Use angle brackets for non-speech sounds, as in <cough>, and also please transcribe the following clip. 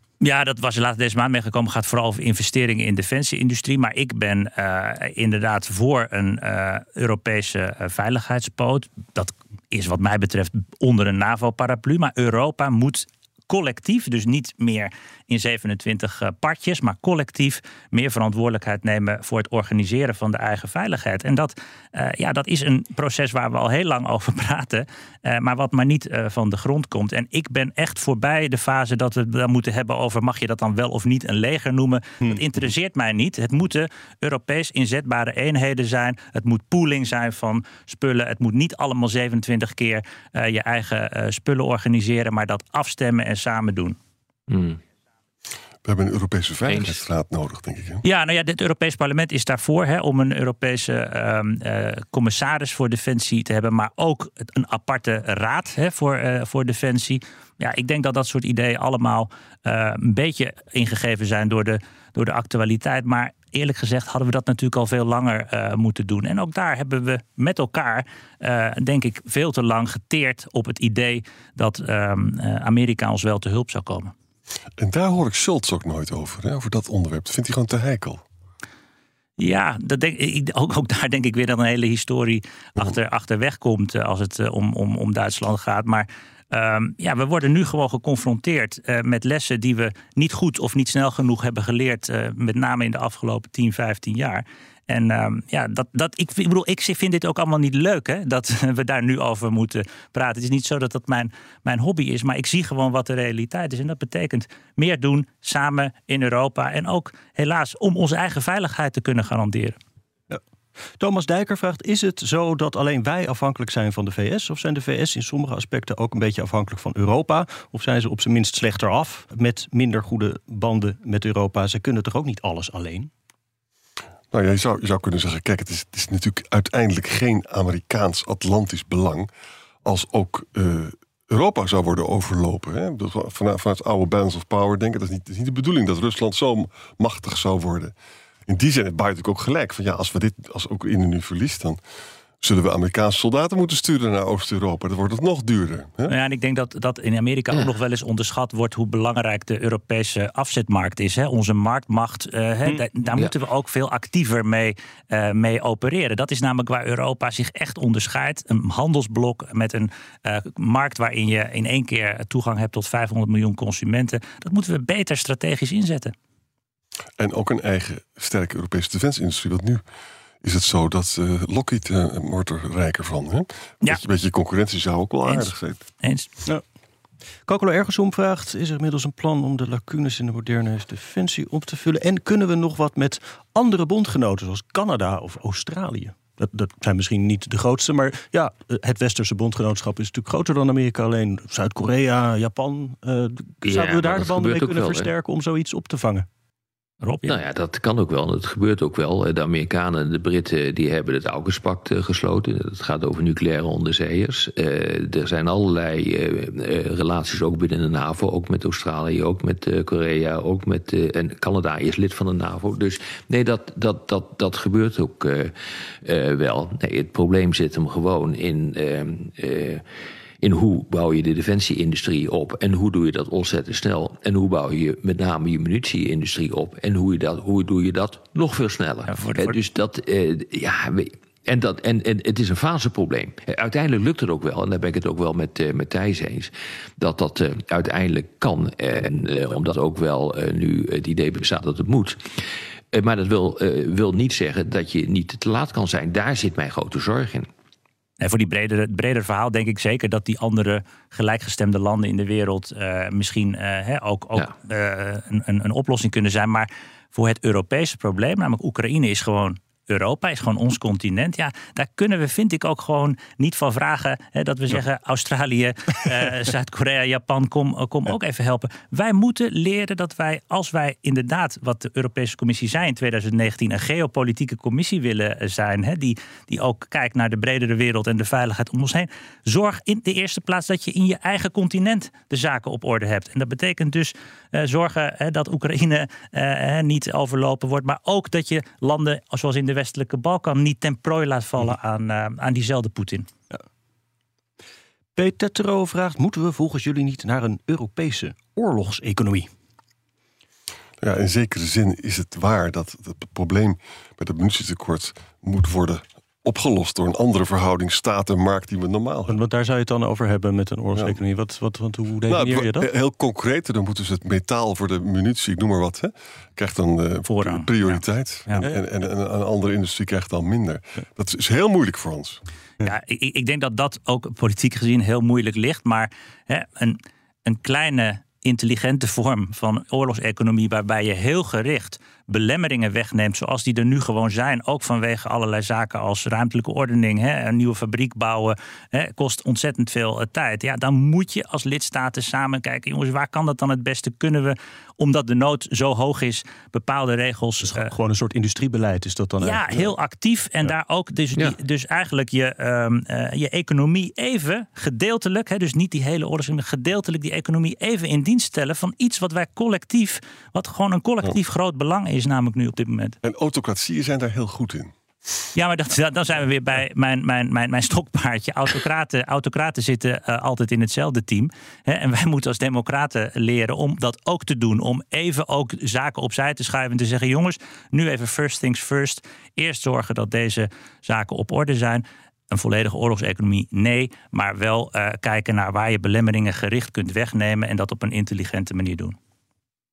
Ja, dat was later deze maand meegekomen. gaat vooral over investeringen in de defensieindustrie. Maar ik ben uh, inderdaad voor een uh, Europese uh, veiligheidspoot. Dat is wat mij betreft onder een NAVO-paraplu. Maar Europa moet collectief, dus niet meer in 27 uh, partjes, maar collectief meer verantwoordelijkheid nemen voor het organiseren van de eigen veiligheid. En dat, uh, ja, dat is een proces waar we al heel lang over <laughs> praten, uh, maar wat maar niet van de grond komt. En ik ben echt voorbij de fase dat we het dan moeten hebben over mag je dat dan wel of niet een leger noemen. Hmm. Dat interesseert mij niet. Het moeten Europees inzetbare eenheden zijn. Het moet pooling zijn van spullen. Het moet niet allemaal 27 keer je eigen spullen organiseren, maar dat afstemmen en samen doen. Hmm. We hebben een Europese Veiligheidsraad nodig, denk ik. Hè? Ja, nou ja, het Europees Parlement is daarvoor hè, om een Europese uh, commissaris voor Defensie te hebben, maar ook een aparte raad hè, voor, uh, voor Defensie. Ja, ik denk dat dat soort ideeën allemaal uh, een beetje ingegeven zijn door de, door de actualiteit. Maar eerlijk gezegd hadden we dat natuurlijk al veel langer uh, moeten doen. En ook daar hebben we met elkaar, uh, denk ik, veel te lang geteerd op het idee dat uh, Amerika ons wel te hulp zou komen. En daar hoor ik Schultz ook nooit over, hè, over dat onderwerp. Dat vindt hij gewoon te heikel. Ja, dat denk, ik, ook, ook daar denk ik weer dat een hele historie achter, achterweg komt als het om, om, om Duitsland gaat. Maar Um, ja, we worden nu gewoon geconfronteerd uh, met lessen die we niet goed of niet snel genoeg hebben geleerd, uh, met name in de afgelopen 10, 15 jaar. En um, ja, dat, dat, ik, ik bedoel, ik vind dit ook allemaal niet leuk, hè, dat <laughs> we daar nu over moeten praten. Het is niet zo dat dat mijn, mijn hobby is, maar ik zie gewoon wat de realiteit is. En dat betekent meer doen samen in Europa. En ook helaas om onze eigen veiligheid te kunnen garanderen. Thomas Dijker vraagt: Is het zo dat alleen wij afhankelijk zijn van de VS? Of zijn de VS in sommige aspecten ook een beetje afhankelijk van Europa? Of zijn ze op zijn minst slechter af met minder goede banden met Europa? Ze kunnen toch ook niet alles alleen? Nou ja, je zou, je zou kunnen zeggen: kijk, het is, het is natuurlijk uiteindelijk geen Amerikaans-Atlantisch belang als ook. Uh, Europa zou worden overlopen. Hè? Vanuit, vanuit oude balance of power denken. Dat is, niet, is niet de bedoeling dat Rusland zo machtig zou worden in die zin heeft Biden ook gelijk. Van ja, als we dit als Oekraïne nu verliest, dan zullen we Amerikaanse soldaten moeten sturen naar Oost-Europa. Dan wordt het nog duurder. Hè? Ja, en ik denk dat, dat in Amerika ook nog wel eens onderschat wordt hoe belangrijk de Europese afzetmarkt is. Hè? Onze marktmacht, uh, hè? Hm. daar, moeten we ook veel actiever mee, uh, mee opereren. Dat is namelijk waar Europa zich echt onderscheidt. Een handelsblok met een uh, markt waarin je in één keer toegang hebt tot 500 miljoen consumenten. Dat moeten we beter strategisch inzetten. En ook een eigen sterke Europese defensieindustrie. Want nu is het zo dat uh, Lockheed uh, wordt er rijker van. Hè? Ja. Beetje, beetje concurrentie zou ook wel aardig zijn. Eens. Ja. Kokolo Ergensom vraagt: Is er inmiddels een plan om de lacunes in de moderne defensie op te vullen? En kunnen we nog wat met andere bondgenoten, zoals Canada of Australië? Dat, dat zijn misschien niet de grootste, maar ja, het westerse bondgenootschap is natuurlijk groter dan Amerika alleen. Zuid-Korea, Japan. Uh, ja, zouden we daar de banden mee kunnen wel, versterken om zoiets op te vangen? Nou ja, dat kan ook wel. Het gebeurt ook wel. De Amerikanen en de Britten die hebben het Augustpact gesloten. Het gaat over nucleaire onderzeeërs. Uh, er zijn allerlei uh, relaties ook binnen de NAVO. Ook met Australië, ook met Korea, ook met... en Canada is lid van de NAVO. Dus nee, dat, dat, dat, dat gebeurt ook wel. Nee, het probleem zit hem gewoon in in hoe bouw je de defensieindustrie op en hoe doe je dat ontzettend snel en hoe bouw je met name je munitieindustrie op en hoe, je dat, hoe doe je dat nog veel sneller. Ja, voor de, voor... Dus dat, uh, ja, en, dat, en, en het is een faseprobleem. Uiteindelijk lukt het ook wel, en daar ben ik het ook wel met, uh, met Thijs eens, dat dat uh, uiteindelijk kan. En uh, omdat ook wel nu het idee bestaat dat het moet. maar dat wil, wil niet zeggen dat je niet te laat kan zijn. Daar zit mijn grote zorg in. En voor die bredere, het bredere verhaal denk ik zeker dat die andere gelijkgestemde landen in de wereld uh, misschien uh, ook, ook ja. uh, een, een oplossing kunnen zijn. Maar voor het Europese probleem, namelijk Oekraïne, is gewoon Europa is gewoon ons continent. Ja, daar kunnen we, vind ik, ook gewoon niet van vragen hè, dat we zeggen: Australië, uh, <laughs> Zuid-Korea, Japan, kom, uh, kom ook even helpen. Wij moeten leren dat wij, als wij inderdaad, wat de Europese Commissie zei in 2019, een geopolitieke commissie willen zijn, hè, die, die ook kijkt naar de bredere wereld en de veiligheid om ons heen, zorg in de eerste plaats dat je in je eigen continent de zaken op orde hebt. En dat betekent dus zorgen hè, dat Oekraïne niet overlopen wordt, maar ook dat je landen zoals in de westelijke Balkan niet ten prooi laat vallen mhm. aan, uh, aan diezelfde Poetin. Ja. Peter vraagt: Moeten we volgens jullie niet naar een Europese oorlogseconomie? Ja, in zekere zin is het waar dat het probleem met het munitietekort moet worden opgelost door een andere verhouding staat en markt die we normaal hebben. Want daar zou je het dan over hebben met een oorlogseconomie. Wat, wat, wat, hoe definieer Nou, je dat? Heel concreet, dan moeten ze het metaal voor de munitie, ik noem maar wat, hè, krijgt dan eh, Voorrang. prioriteit. Ja. Ja. En, en, en een andere industrie krijgt dan minder. Dat is heel moeilijk voor ons. Ja, ik, ik denk dat dat ook politiek gezien heel moeilijk ligt. Maar hè, een, een kleine intelligente vorm van oorlogseconomie, waarbij je heel gericht belemmeringen wegneemt, zoals die er nu gewoon zijn, ook vanwege allerlei zaken als ruimtelijke ordening, hè, een nieuwe fabriek bouwen, hè, kost ontzettend veel eh, tijd. Ja, dan moet je als lidstaten samen kijken, jongens, waar kan dat dan het beste? Kunnen we, omdat de nood zo hoog is, bepaalde regels. Dus eh, gewoon een soort industriebeleid is dat dan ja, eigenlijk? heel actief. En daar ook dus, Ja. die, dus eigenlijk je, ehm, eh, je economie even gedeeltelijk, hè, dus niet die hele oorlog, maar gedeeltelijk die economie even in dienst stellen van iets wat wij collectief, wat gewoon een collectief groot belang is, namelijk nu op dit moment. En autocratieën zijn daar heel goed in. Ja, maar dat, dat- dan zijn we weer bij mijn, mijn, mijn, mijn stokpaardje. Autocraten, autocraten zitten eh, altijd in hetzelfde team. Hè, en wij moeten als democraten leren om dat ook te doen. Om even ook zaken opzij te schuiven en te zeggen... jongens, nu even first things first. Eerst zorgen dat deze zaken op orde zijn. Een volledige oorlogseconomie, nee. Maar wel eh, kijken naar waar je belemmeringen gericht kunt wegnemen... en dat op een intelligente manier doen.